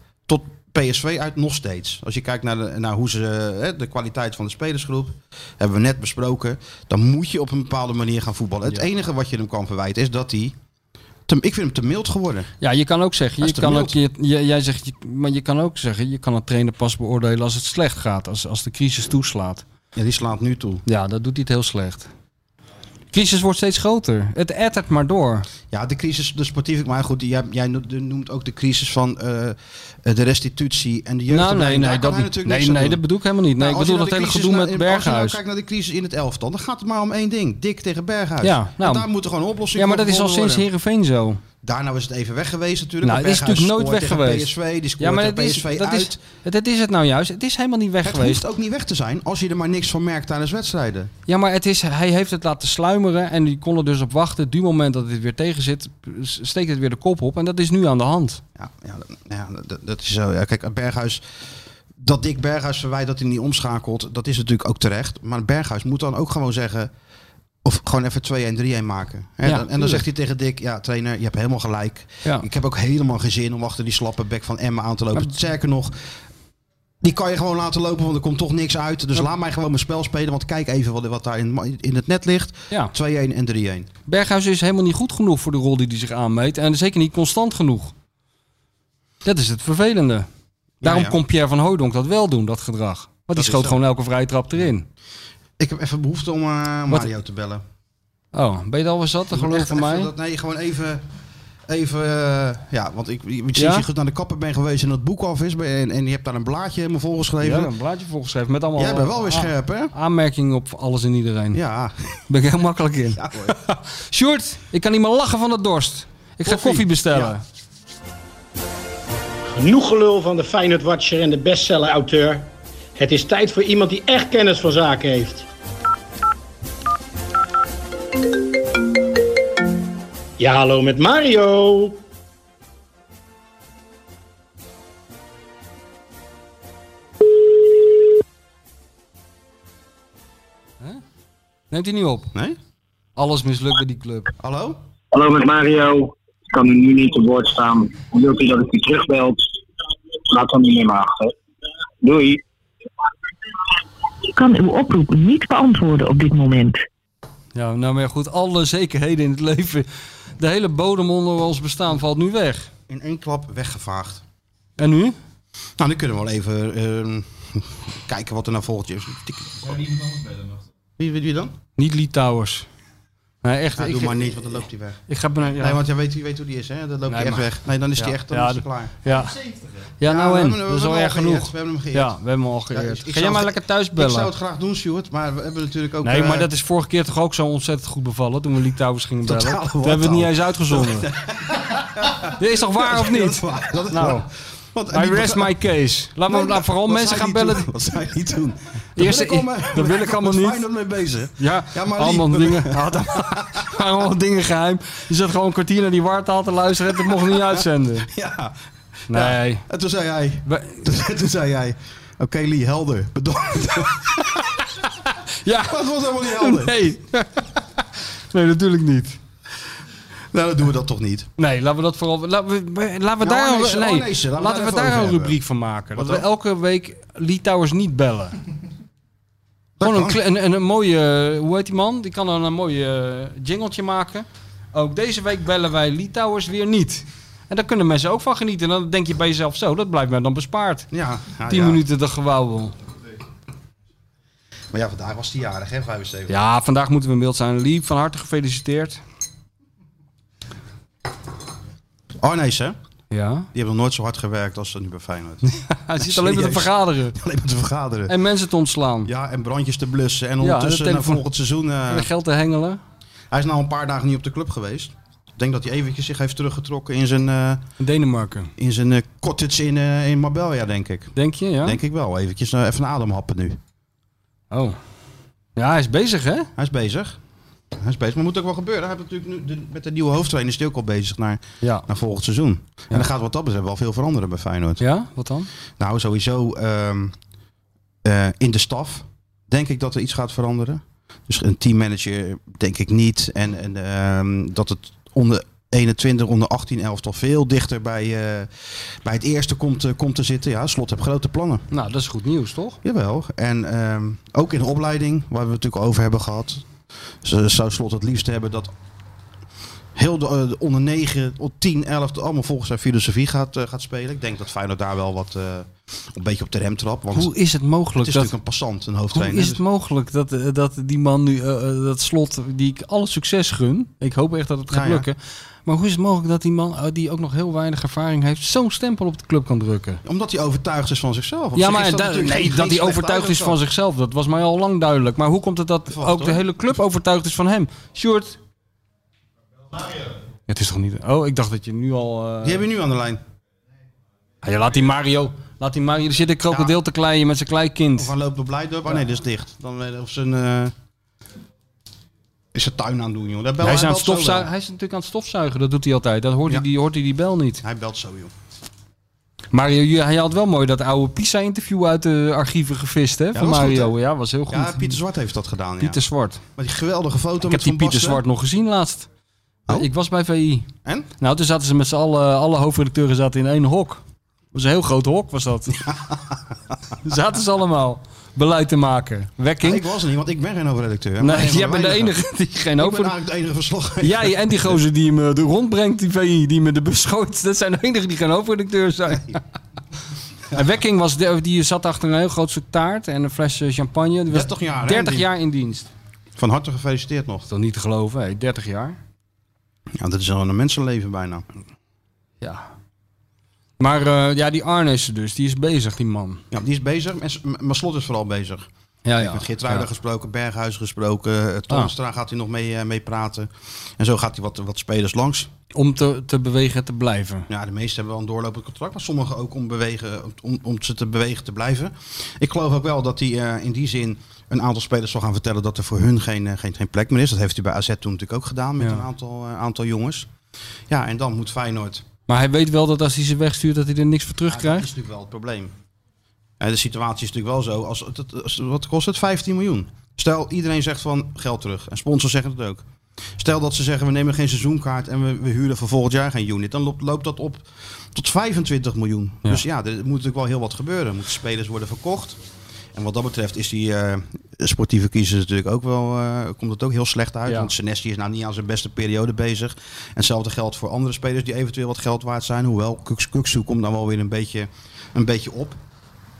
tot PSV uit nog steeds. Als je kijkt naar, de, naar hoe ze, hè, de kwaliteit van de spelersgroep, hebben we net besproken. Dan moet je op een bepaalde manier gaan voetballen. Het enige wat je hem kan verwijten is dat hij... te- ik vind hem te mild geworden. Ja, je kan ook zeggen, Hij je is te kan ook, mild. je, je- jij zegt, je- maar je kan ook zeggen, je kan een trainer pas beoordelen als het slecht gaat, als, als de crisis toeslaat. Ja, die slaat nu toe. Ja, dat doet hij het heel slecht. De crisis wordt steeds groter. Het ettert maar door. Ja, de crisis, de sportieve... Maar goed, jij, jij noemt ook de crisis van eh, de restitutie en de jeugd. nou, nee, nee, dat, dat, nee, nee dat bedoel ik helemaal niet. Nee, Nou, als ik je bedoel naar dat hele de crisis gedoe na- met in- Als je nou Berghuis. kijkt naar de crisis in het elftal, dan gaat het maar om één ding. Dik tegen Berghuis. Ja, nou, en daar moet er gewoon een oplossing Ja, maar voor dat is al gevonden sinds Heerenveen zo. worden. Daarna is het even weg geweest natuurlijk. Nou, want het is Berghuis natuurlijk nooit scoort weg tegen geweest. PSV, die scoort Ja, maar tegen dat is, PSV dat, uit. is, dat is het nou juist. Het is helemaal niet weg het geweest. hoeft ook niet weg te zijn als je er maar niks van merkt tijdens wedstrijden. Ja, maar het is, hij heeft het laten sluimeren en die kon er dus op wachten. Du moment dat dit weer tegen zit, s- steekt het weer de kop op. En dat is nu aan de hand. Ja, ja, dat- ja dat, dat is zo. Ja, kijk, Berghuis... Dat Dick Berghuis verwijt dat hij niet omschakelt, dat is natuurlijk ook terecht. Maar Berghuis moet dan ook gewoon zeggen... Of gewoon even 2-1, 3-1 maken. Hè, Ja, dan- en dan tuurlijk. zegt hij tegen Dick... Ja, trainer, je hebt helemaal gelijk. Ja. Ik heb ook helemaal geen zin om achter die slappe bek van Emma aan te lopen. Sterker nog, die kan je gewoon laten lopen, want er komt toch niks uit. Dus laat mij gewoon mijn spel spelen, want kijk even wat, wat daar in, in het net ligt. Ja. 2-1 en 3-1. Berghuis is helemaal niet goed genoeg voor de rol die hij zich aanmeet. En zeker niet constant genoeg. Dat is het vervelende. Daarom Nou ja. kon Pierre van Hooydonk dat wel doen, dat gedrag. Want die is schoot zo. gewoon elke vrije trap erin. Ik heb even behoefte om eh, Wat- Mario te bellen. Oh, ben je er alweer zat? Dat geloof Echt van even mij. dat- nee, gewoon even... Even, eh, ja, want ik, sinds Ja? je goed naar de kapper ben geweest en dat boek af is ben- en, en je hebt daar een blaadje helemaal Ja, volgeschreven. een blaadje volgeschreven met allemaal Jij bent wel weer a- scherp, hè? aanmerkingen op alles en iedereen. Ja. Ben ik heel makkelijk in. ja hoor. Sjoerd, ik kan niet meer lachen van de dorst. Ik ga Koffie. koffie bestellen. Ja. Genoeg gelul van de Feyenoord Watcher en de bestseller auteur. Het is tijd voor iemand die echt kennis van zaken heeft. Ja, hallo met Mario. Neemt hij niet op. Nee? Alles mislukt bij die club. Hallo? Hallo met Mario. kan er nu niet te woord staan. Wilt u dat ik u terugbelt? Laat dan die nummer achter. Doei. kan uw oproep niet beantwoorden op dit moment. Ja, nou maar ja, goed, alle zekerheden in het leven, de hele bodem onder ons bestaan valt nu weg. In één klap weggevaagd. En nu? Nou, nu kunnen we wel even ehm, kijken wat er naar volgt. Jezus, tik- Wie, wie, wie dan? Niet Litouwers. Nee, echt. Ja, ik, doe maar niet, want dan loopt hij weg. ik ga bijna- ja. Nee, want jij weet, je weet hoe die is, hè? Dan loopt Nee, hij echt maar- weg. Nee, dan is hij Ja. echt dan Ja, is die de- klaar. ja. ja, nou we en, hebben- we dat is hebben al hem erg al geëerd, genoeg. we hebben hem geëerd. Ja, we hebben hem al Ja, ik- ik geëerd. Ga jij zou maar het- lekker thuis Ik zou bellen. het graag doen, Stuart, maar we hebben natuurlijk ook... Nee, maar eh, dat is vorige keer toch ook zo ontzettend goed bevallen toen we Litouwers gingen bellen. Totale Toen hebben we het niet wartaal. eens uitgezonden. Dit is toch waar of niet? Dat is Nou, waar. Want, I rest my case. Laat maar, laat vooral mensen gaan bellen. Wat zou je niet doen? Dat Eerst- dat wil ik allemaal niet. Daar mee bezig. Ja, Ja, maar allemaal lief. dingen. Ja, dat waren allemaal dingen geheim. Je zat gewoon een kwartier naar die wartaal te luisteren en dat mocht niet uitzenden. Ja. Nee. En toen zei hij... We- Toen, toen zei hij... Oké, Lee, helder. Bedankt. ja, Dat was helemaal niet helder. nee. Nee, natuurlijk niet. Nou, dan doen we dat toch niet. Nee, laten we dat vooral. Laten we, maar laten we Nou, daar, Arnezen, een, nee, Arnezen, laten laten we daar even we daar over een hebben. rubriek van maken. Wat dat we dan? elke week Litouwers niet bellen. Gewoon een, kan. kle- een, een, een mooie. eh, Hoe heet die man? Die kan dan een mooie eh, jingletje maken. Ook deze week bellen wij Litouwers weer niet. En daar kunnen mensen ook van genieten. En dan denk je bij jezelf zo, dat blijft mij dan bespaard. Ja. ja, 10 ja. minuten dat gewauwel. Maar ja, vandaag was hij jarig, hè? 75. Ja, Ah, vandaag moeten we in beeld zijn. Lief, van harte gefeliciteerd. Arnees, hè? Ja. Die hebben nog nooit zo hard gewerkt als ze nu bij Feyenoord. Hij zit alleen maar te Serieus. vergaderen. Alleen maar te vergaderen. En mensen te ontslaan. Ja, en brandjes te blussen. En Eh. en de ondertussen naar telefoon- volgend seizoen... eh, En geld te hengelen. hij is nou een paar dagen niet op de club geweest. Ik denk dat hij eventjes zich heeft teruggetrokken in zijn, eh, In Denemarken. in zijn eh, cottage in, eh, in Marbella, denk ik. Denk je, ja? Denk ik wel. Eventjes nou, even een ademhappen nu. Oh. Ja, hij is bezig, hè? Hij is bezig. Hij is bezig. Maar moet ook wel gebeuren. Hij heeft natuurlijk nu de- met de nieuwe hoofdtrainer is hij ook al bezig naar, Ja. naar volgend seizoen. En er gaat wat dat betreft wel veel veranderen bij Feyenoord. Ja, wat dan? Nou, sowieso ehm, eh, in de staf denk ik dat er iets gaat veranderen. Dus een teammanager denk ik niet. En, en ehm, dat het onder 21, onder 18, 11 toch veel dichter bij, eh, bij het eerste komt, eh, komt te zitten. Ja, Slot heb grote plannen. Nou, dat is goed nieuws, toch? Jawel. En ehm, ook in de opleiding, waar we het natuurlijk over hebben gehad. Ze zou slot het liefst hebben dat heel de, eh, de onder 9, op 10, 11 allemaal volgens zijn filosofie gaat, eh, gaat spelen. Ik denk dat Feyenoord daar wel wat eh, een beetje op de rem trapt. Want Hoe is het het mogelijk is dat... natuurlijk een passant, een Hoe hoofdtrainer. Dus is het mogelijk dat, eh, dat die man nu, eh, eh, dat slot, die ik alle succes gun. Ik hoop echt dat het gaat Ja, ja. lukken. Maar hoe is het mogelijk dat die man, eh, die ook nog heel weinig ervaring heeft, zo'n stempel op de club kan drukken? Dus- omdat hij overtuigd is van zichzelf. Op zich ja, is maar da- natuurlijk nee, geen- dat geen hij slecht overtuigd is van eigenschap. zichzelf, dat was mij al lang duidelijk. Maar hoe komt het dat Wacht, ook de hoor. hele club overtuigd is van hem? Sjoerd? Ja, het is toch niet... Oh, ik dacht dat je nu al... eh, Die heb je nu aan de lijn. Ah, ja, laat die Mario. Laat die Mario. Er zit een krokodil te kleien met zijn Of kleinkind. hij loopt op Blijdorp. Oh nee, dat is dicht. Dan, eh, of zijn... eh, is zijn tuin aan het doen, joh. Daar bel- Hij is, aan het belt zo wel. stofzuigen. hij is natuurlijk aan het stofzuigen. Dat doet hij altijd. Dat hoort, Ja. hij, die, hoort hij die bel niet. Hij belt zo, joh. Mario, je- hij had wel mooi dat oude Pisa-interview uit de archieven gevist hè, van was goed, Mario. hè? ja, was heel goed. Ja, Pieter Zwart heeft dat gedaan, ja. Pieter Zwart. Maar die geweldige foto Ik met heb die Van Pieter Basten. Zwart nog gezien laatst. Oh. Ik was bij VI. En? Nou, toen zaten ze met z'n allen, alle hoofdredacteuren zaten in één hok. Dat was een heel groot hok, was dat. zaten ze allemaal beleid te maken. Wekking. ik was er niet, want ik ben geen hoofdredacteur. maar nee, een van jij bent de weinigen. enige Nou, die geen Ik ben hoofdredacteur... eigenlijk de enige verslag. Jij en die gozer die me de rondbrengt, die VI, die me de bus gooit. Dat zijn de enigen die geen hoofdredacteur zijn. En Wekking was de, die zat achter een heel groot stuk taart en een fles eh, champagne. Die was 30 jaar, hè, 30 die- jaar in dienst. Dat Van harte gefeliciteerd nog. is toch niet te geloven, hè? 30 jaar. Ja, dat is al een mensenleven bijna. Ja. Maar eh, ja, die Arnissen dus, die is bezig, die man. Ja, die is bezig, en s- m- maar Slot is vooral bezig. Ja, Ik heb met Geertruiden Ja. Ah. gesproken, Berghuis gesproken, eh, Toornstra gaat hij nog mee, eh, mee praten. En zo gaat hij wat, wat spelers langs. Om te, te bewegen en te blijven. Ja, de meesten hebben wel een doorlopend contract, maar sommigen ook om, bewegen, om, om ze te bewegen te blijven. Ik geloof ook wel dat hij eh, in die zin een aantal spelers zal gaan vertellen dat er voor hun geen, eh, geen, geen plek meer is. Dat heeft hij bij AZ toen natuurlijk ook gedaan met Ja. een aantal, eh, aantal jongens. Ja, en dan moet Feyenoord. Maar hij weet wel dat als hij ze wegstuurt, dat hij er niks voor dat is terugkrijgt. natuurlijk wel het probleem. En de situatie is natuurlijk wel zo. Als, het- het- als, wat kost het? 15 miljoen. Stel, iedereen zegt van geld terug. En sponsors zeggen het ook. Stel dat ze zeggen, we nemen geen seizoenkaart en we, we huren voor volgend jaar geen unit. Dan loopt, loopt dat op tot 25 miljoen. Ja. Dus ja, er moet natuurlijk wel heel wat gebeuren. Er moeten spelers worden verkocht. En wat dat betreft is die eh, sportieve kiezer natuurlijk ook wel, eh, komt het ook heel slecht uit. Ja. Want Senesi is nou niet aan zijn beste periode bezig. En hetzelfde geldt voor andere spelers die eventueel wat geld waard zijn. Hoewel, Kuksu- Kuksu komt dan wel weer een beetje, een beetje op.